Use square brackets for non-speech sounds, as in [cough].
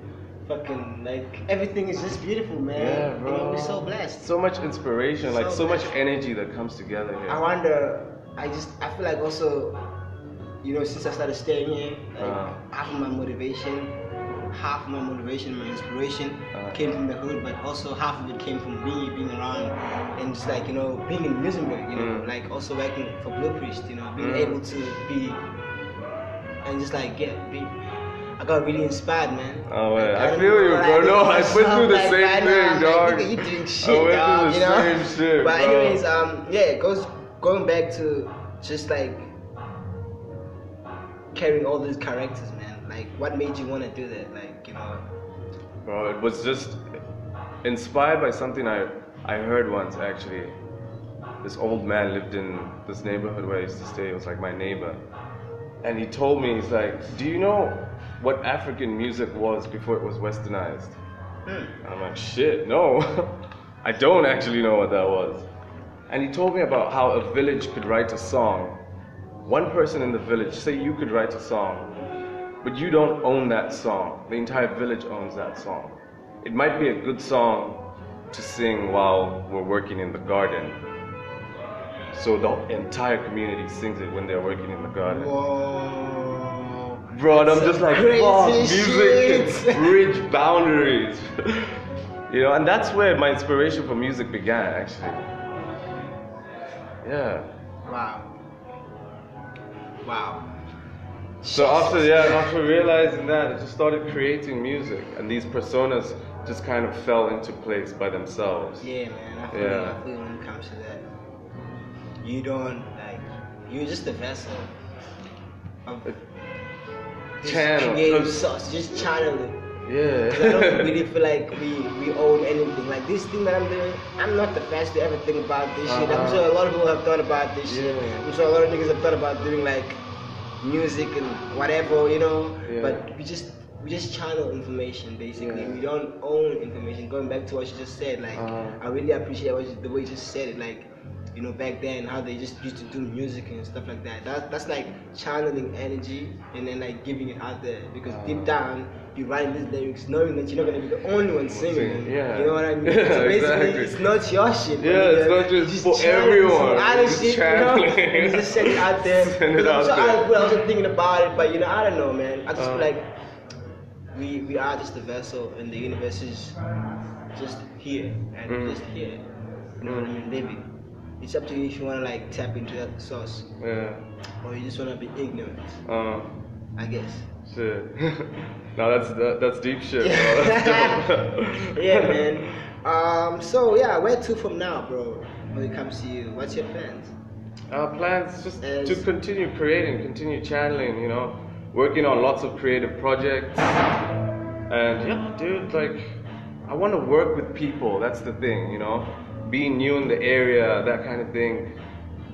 Fucking like everything is just beautiful, man. Yeah, You know, bro. we're so blessed. So much inspiration, like So so much much. energy that comes together here. I wonder. I just I feel like also, you know, since I started staying here, like, Uh-huh. half of my motivation, half of my motivation, my inspiration Uh-huh. came from the hood, but also half of it came from me being around and just like you know being in Musenberg, you know, Mm. like also working for Blue Priest, you know, being Mm. able to be and just like get be. I got really inspired, man. Oh, Like, man, I don't feel know you, what bro. do No, to I went myself, through the like, same right now, thing, I'm dog. Like, nigga, you doing I shit, went through dog, the you know? same shit, But bro. anyways, um, yeah, it goes going back to just like carrying all these characters, man. Like, what made you want to do that? Like, you know, Bro, it was just inspired by something I, I heard once actually. This old man lived in this neighborhood where I used to stay. It was like my neighbor. And he told me, he's like, Do you know what African music was before it was westernized? And I'm like, Shit, no. [laughs] I don't actually know what that was. And he told me about how a village could write a song. One person in the village, say you could write a song, but you don't own that song. The entire village owns that song. It might be a good song to sing while we're working in the garden. So the entire community sings it when they're working in the garden. whoa, Bro, and I'm That's just like, crazy fuck, music shit." can bridge boundaries. [laughs] you know, and that's where my inspiration for music began, actually. Yeah. wow, wow. So after yeah, after realizing that, I just started creating music, and these personas just kind of fell into place by themselves. Yeah, man. I feel, Yeah. I feel when it comes to that, you don't like. You're just a vessel. Of just Channel. creative source. Just channel [laughs] it. Yeah. 'Cause I don't really feel like we, we own anything. Like this thing that I'm doing, I'm not the first to ever think about this shit. I'm Uh-huh. sure a lot of people have thought about this shit. Yeah. I'm sure a lot of niggas have thought about doing like music and whatever, you know. Yeah. But we just we just channel information basically. Yeah. We don't own information. Going back to what you just said, like Uh-huh. I really appreciate what you, the way you just said it. Like you know back then how they just used to do music and stuff like that. That that's like channeling energy and then like giving it out there because deep Uh-huh. down you write these lyrics knowing that you're not gonna be the only one singing. Singing, yeah. You know what I [laughs] mean? Yeah, so basically exactly. it's not your shit. Yeah, nigga. it's not just You for channeling everyone. Some other It's shit, you know? channeling. And you just send it out there. [laughs] Send it I'm out sure there. other people are also thinking about it, but you know, I don't know, man. I just feel Uh. like we we are just a vessel, and the universe is just here and Mm. just here. You know what I mean? Living. It's up to you if you wanna like tap into that source, [laughs] yeah. or you just wanna be ignorant. Uh, I guess. shit. [laughs] no, that's that, that's deep shit, bro. [laughs] [laughs] That's yeah, dope. man. Um, so yeah, where to from now, bro? When it comes to you, what's your plans? Our plans just Yes. to continue creating, continue channeling, you know, working on lots of creative projects. And yeah, dude, like, I want to work with people. That's the thing, you know, being new in the area, that kind of thing.